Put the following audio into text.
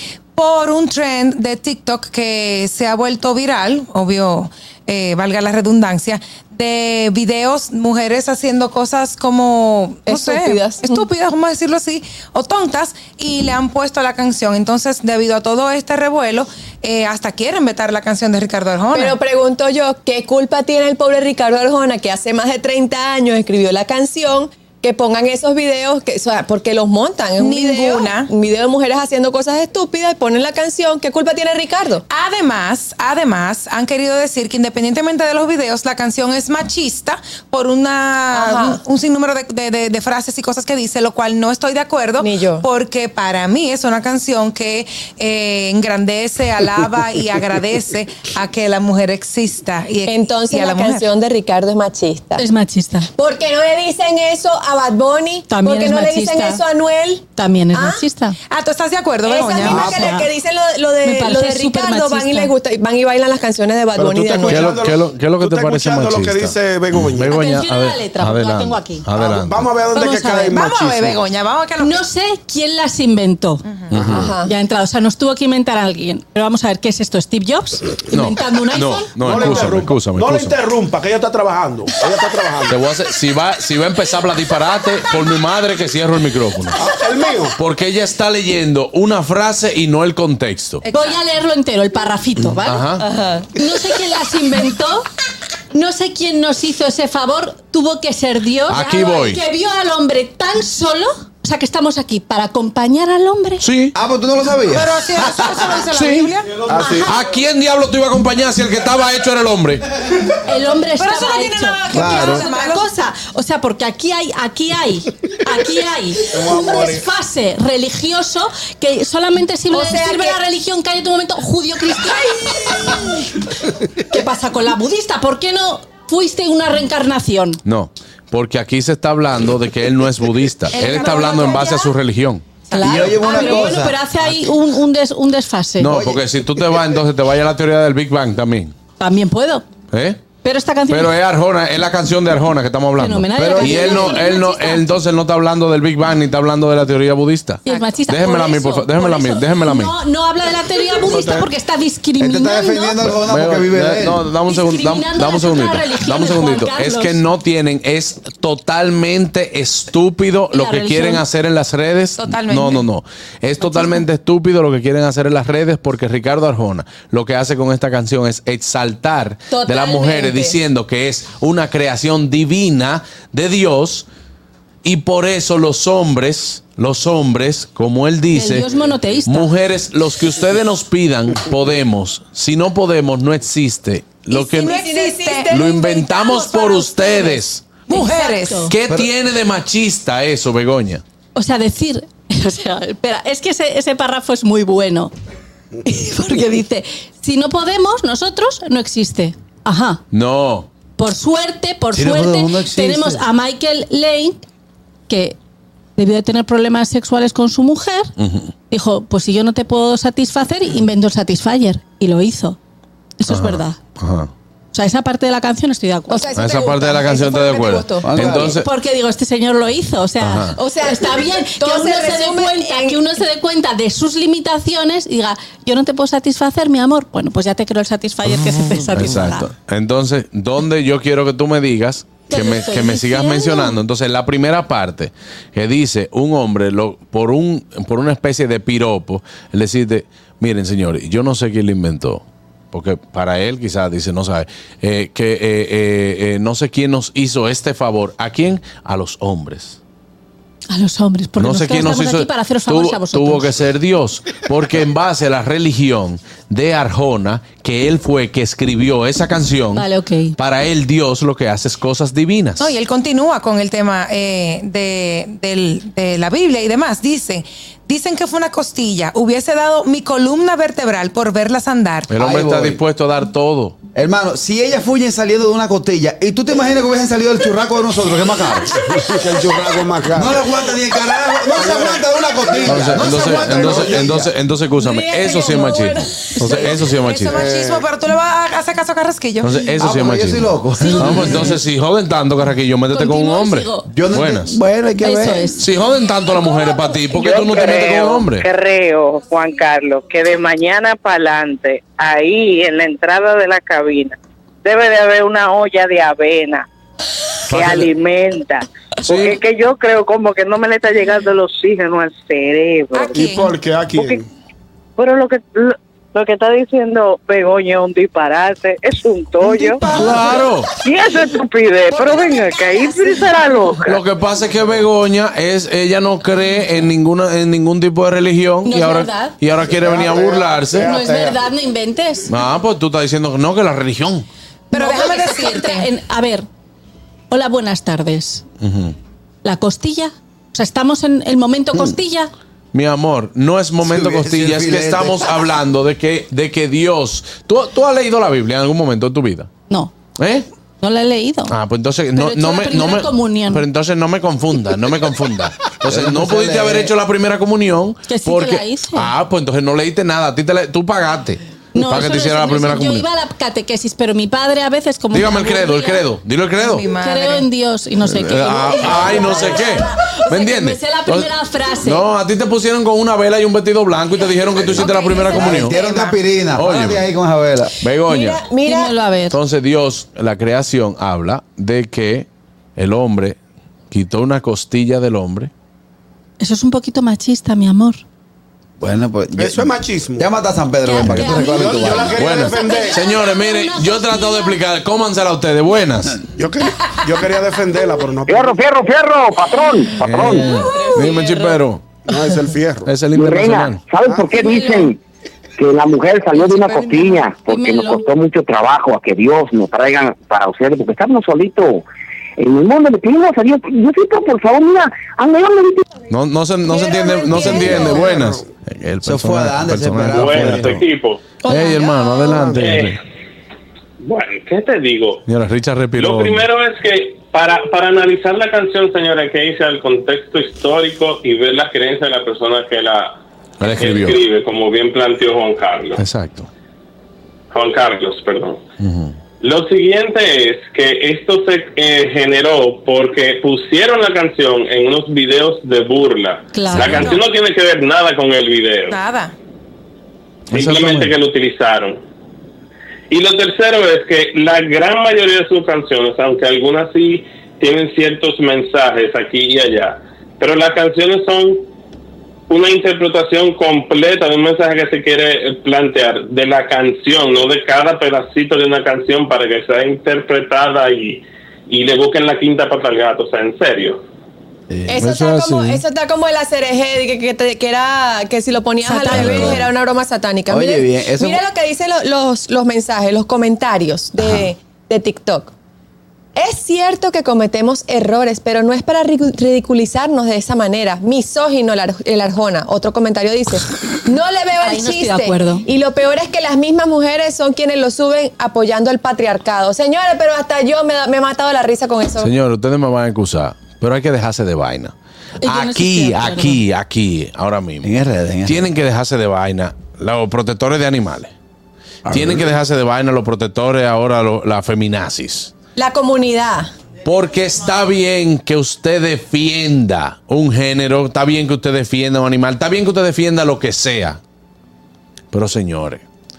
por un trend de TikTok que se ha vuelto viral, obvio, eh, valga la redundancia, de videos, mujeres haciendo cosas como no sé, Estúpidas. estúpidas, vamos a decirlo así, o tontas, y le han puesto la canción. Entonces, debido a todo este revuelo, eh, hasta quieren vetar la canción de Ricardo Arjona. Pero pregunto yo, ¿qué culpa tiene el pobre Ricardo Arjona que hace más de 30 años escribió la canción? Que pongan esos videos, que, o sea, porque los montan. Es un video- Ninguna. un video de mujeres haciendo cosas estúpidas y ponen la canción. ¿Qué culpa tiene Ricardo? Además, además, han querido decir que independientemente de los videos, la canción es machista por una Ajá. un, un sinnúmero de, de- de- de frases y cosas que dice, lo cual no estoy de acuerdo. Ni yo. Porque para mí es una canción que eh, engrandece, alaba y agradece a que la mujer exista. Y, Entonces y a la, mujer. canción de Ricardo es machista. Es machista. ¿Por qué no le dicen eso a Bad Bunny? También ¿Por qué es no le machista. dicen eso a Noel? También es Ah. machista. Ah, ¿tú estás de acuerdo, Esa Begoña? misma Ah, que, o le- sea, que dicen lo, lo me de, lo parece de súper Ricardo, van y, machista. les gusta, y van y bailan las canciones de Bad Pero Bunny tú y de estás Anuel. ¿Qué es lo, escuchando qué es lo- qué es lo que tú te estás parece escuchando machista? lo que dice Begoña. Atención a la letra, porque la adelante, tengo aquí. adelante. Vamos a ver dónde Vamos que a cae ver, el Vamos a ver, machismo. Begoña, vamos a que lo- No sé quién las inventó. Ajá. Ya ha entrado, o sea, nos tuvo que inventar alguien. Pero vamos a ver, ¿qué es esto? ¿Steve Jobs? No, ¿Inventando un no, iPhone? no, le escúchame, interrumpa, escúchame, no le escúchame. interrumpa, que ella está trabajando. Ella está Te trabajando. voy a hacer- si, va, si va a empezar a hablar disparate, por mi madre que cierro el micrófono. Ah, el mío. Porque ella está leyendo una frase y no el contexto. Voy a leerlo entero, el parrafito, ¿vale? Ajá. No sé quién las inventó. No sé quién nos hizo ese favor. Tuvo que ser Dios. Aquí Claro, voy. Que vio al hombre tan solo. O sea, que estamos aquí para acompañar al hombre. Sí. Ah, pues tú no lo sabías. Pero si eso, eso lo dice Sí. la Biblia. Ah, sí. ¿A quién diablo te iba a acompañar si el que estaba hecho era el hombre? El hombre Pero estaba eso no tiene hecho. nada que Claro. ver Es con otra cosa. O sea, porque aquí hay, aquí hay, aquí hay un desfase religioso que solamente sirve, O sea sirve que- la religión que hay en tu momento judío-cristiana. ¿Qué pasa con la budista? ¿Por qué no fuiste una reencarnación? No. Porque aquí se está hablando de que él no es budista. Él está hablando en base a su religión. Y oye, una Ah, pero bueno, cosa. pero hace ahí un, un des- un desfase. Ah, No, porque si tú te vas, entonces te vaya la teoría del Big Bang también. También puedo. ¿Eh? Pero esta canción. Pero es Arjona, es la canción de Arjona que estamos hablando. Fenomenal, Pero- la y él no, canción de él no, machista. él entonces no está hablando del Big Bang ni está hablando de la teoría budista. y es machista. Déjemela a mí, eso, por favor, déjemela a mí, eso déjemela a mí. Este No, no habla de la teoría budista porque está Él te discriminando. está defendiendo al Jona porque Veo- vive da- de él. no, dame un segundo, dame, Discriminando dame un las otras segundito, dame un religiones, segundito. Juan Es Carlos. que no tienen, es totalmente estúpido Y lo la que religión. quieren hacer en las redes. Totalmente. No, no, no. Es totalmente estúpido lo que quieren hacer en las redes porque Ricardo Arjona lo que hace con esta canción es exaltar de las Totalmente. mujeres diciendo que es una creación divina de Dios y por eso los hombres, los hombres, como él dice, El Dios monoteísta. mujeres, los que ustedes nos pidan, podemos. Si no podemos, no existe. Lo que si no existe, lo inventamos por ustedes. Mujeres. Exacto. ¿Qué tiene de machista eso, Begoña? O sea, decir. O sea, espera, es que ese, ese párrafo es muy bueno. Porque dice: si no podemos, nosotros no existe. Ajá. No. Por suerte, por Si no suerte, podemos, no existe. tenemos a Michael Lane, que debió de tener problemas sexuales con su mujer. Dijo: Pues si yo no te puedo satisfacer, invento el Satisfyer. Y lo hizo. Eso es verdad. Ajá. O sea, esa parte de la canción estoy de acuerdo. O sea, eso te Esa parte gusta, de la eso canción fue está de lo que te acuerdo. gustó. Ah, Entonces, Porque digo, este señor lo hizo, o sea, Ajá. O sea, está bien que todo uno se se, dé resume cuenta, en- que uno se dé cuenta de sus limitaciones y diga, yo no te puedo satisfacer, mi amor. Bueno, pues ya te creo el satisfayer que se te satisfará. Mm, Exacto. Entonces, ¿dónde yo quiero que tú me digas? Te Que lo me, estoy que me sigas diciendo. mencionando. Entonces, la primera parte que dice un hombre lo- por, un, por una especie de piropo, él decirte, miren señores, yo no sé quién lo inventó, porque para él quizás dice, no sabe, eh, que eh, eh, eh, no sé quién nos hizo este favor. ¿A quién? A los hombres. A los hombres, porque no sé nosotros quién nos estamos hizo. aquí para haceros favores tuvo, a vosotros. tuvo que ser Dios, porque en base a la religión de Arjona, que él fue que escribió esa canción, Vale, ok. para él Dios lo que hace es cosas divinas. No, y él continúa con el tema eh, de, del- de la Biblia y demás. Dicen, dicen que fue una costilla. Hubiese dado mi columna vertebral por verlas andar. el hombre Ahí está voy. dispuesto a dar todo. Hermano, si ellas fuyen saliendo de una costilla y tú te imaginas que hubiesen salido del churraco de nosotros, que es más caro. Que el churraco es más caro. No le aguanta ni el carajo, no se aguanta de una costilla. Entonces, no se entonces, aguanta de una entonces, costilla. entonces, entonces, escúchame, Ríete eso sí es como machismo. bueno. Entonces, eso sí es Eso es machismo. machismo, pero tú le vas a hacer caso a Carrasquillo. Entonces, eso Ah, sí es pero yo soy machismo. loco. Sí. Ah, pues, entonces, si joden tanto, Carraquillo, métete con un Continúo, hombre. sigo. Yo no- Buenas. Bueno, hay que ver. Eso es. Si joden tanto las mujeres para ti, ¿por qué Yo tú no te metes con un hombre? Creo, Juan Carlos, que de mañana para adelante, ahí en la entrada de la cabina, debe de haber una olla de avena que Para que- alimenta. Porque es que yo creo como que no me le está llegando el oxígeno al cerebro. ¿A ¿Y quién? por qué aquí? Porque- pero lo que lo, lo que está diciendo Begoña es un disparate, es un tollo. Claro. Y esa estupidez, pero venga, que ahí será loca. Lo que pasa es que Begoña es, ella no cree en ninguna, en ningún tipo de religión No y es ahora verdad. y ahora quiere venir a burlarse. No es verdad, no inventes. Ah, pues tú estás diciendo que no, que la religión. Pero No, déjame porque esa gente decirte. en- a ver, hola, buenas tardes. La costilla, o sea, estamos en el Mm. momento costilla. Mi amor, no es momento Sí, sí, costilla, es que filete. estamos hablando de que, de que Dios. ¿tú, tú has leído la Biblia en algún momento de tu vida, No, ¿eh? no la he leído. Ah, pues entonces no, he hecho no la me, no primera me- comunión. pero entonces no me confunda, no me confunda. Entonces no empecé a pudiste leer. haber hecho la primera comunión Que sí que porque la hice. ah, pues entonces no leíste nada, a ti te le- tú pagaste No, para que eso te hiciera no es- la no es- primera Yo comunión. iba a la catequesis, pero mi padre a veces como... Dígame el me credo, el aburría, credo, dilo el credo. Mi madre. Creo en Dios y no sé qué. Eh, ah, ay, no sé qué. O ¿Me sea, que entiendes? me sé la primera frase. No, a ti te pusieron con una vela y un vestido blanco y te dijeron que tú hiciste Ok, la primera ese es el comunión. Metieron aspirina. Oye. Párate ahí con esa vela. Begoña. Mira, mira, Dímelo a ver. Entonces Dios, la creación, habla de que el hombre quitó una costilla del hombre. Eso es un poquito machista, mi amor. Bueno, pues. Eso es machismo. Llámate a San Pedro, ven, para que que tú a mí- recuerdes tu Yo- yo la vaina. quería Bueno, defender. señores, miren, Una yo he tratado de costilla. explicar. Cómansela a ustedes. Buenas. Yo, que- yo quería defenderla, pero no. Fierro, fierro, fierro, patrón, patrón. Eh, dime, chipero. No, es el fierro. Es el Reina, internacional. Pues ¿sabes por qué dicen que la mujer salió de una costilla? Porque nos Dímelo. costó mucho trabajo a que Dios nos traigan para ustedes, porque estamos solitos. En el mundo metido, salió. Yo siento, por favor, mira, anda, yo me No, no, se, no se entiende, no se entiende. Buenas. El Se fue personaje, Adán, personaje. desesperado. Buenas, Ey, equipo. hermano, adelante. Eh, Bueno, ¿qué te digo? Señora, Richard respiró. Lo primero es que para, para analizar la canción, señora, que dice al contexto histórico y ver las creencias de la persona que la La escribió. escribe, como bien planteó Juan Carlos. Exacto. Juan Carlos, perdón. Lo siguiente es que esto se eh, generó porque pusieron la canción en unos videos de burla. Claro. La canción no tiene que ver nada con el video. Nada. Simplemente que lo utilizaron. Y lo tercero es que la gran mayoría de sus canciones, aunque algunas sí tienen ciertos mensajes aquí y allá, pero las canciones son una interpretación completa de un mensaje que se quiere eh, plantear de la canción, no de cada pedacito de una canción para que sea interpretada y, y le busquen la quinta pata al gato, o sea, en serio. Eso, Eso está es como, así. eso está como el acereje, que, que, te- que era que si lo ponías a la Satánico. bebé era una broma satánica. Oye, mira bien, eso- mira lo que dicen lo- los, los mensajes, los comentarios de, de TikTok. Es cierto que cometemos errores, pero no es para ridicu- ridiculizarnos de esa manera. Misógino el, Ar- el Arjona. Otro comentario dice, no le veo el Ahí no estoy de chiste. acuerdo. Y lo peor es que las mismas mujeres son quienes lo suben apoyando el patriarcado. Señores, pero hasta yo me, da- me he matado la risa con eso. Señor, ustedes me van a excusar, pero hay que dejarse de vaina. Yo no estoy Aquí, de acuerdo. aquí, aquí, ahora mismo. En redes, en redes. Tienen que dejarse de vaina los protectores de animales. Tienen que dejarse de vaina los protectores ahora, lo- la feminazis. La comunidad. Porque está bien que usted defienda un género, está bien que usted defienda un animal, está bien que usted defienda lo que sea. Pero señores,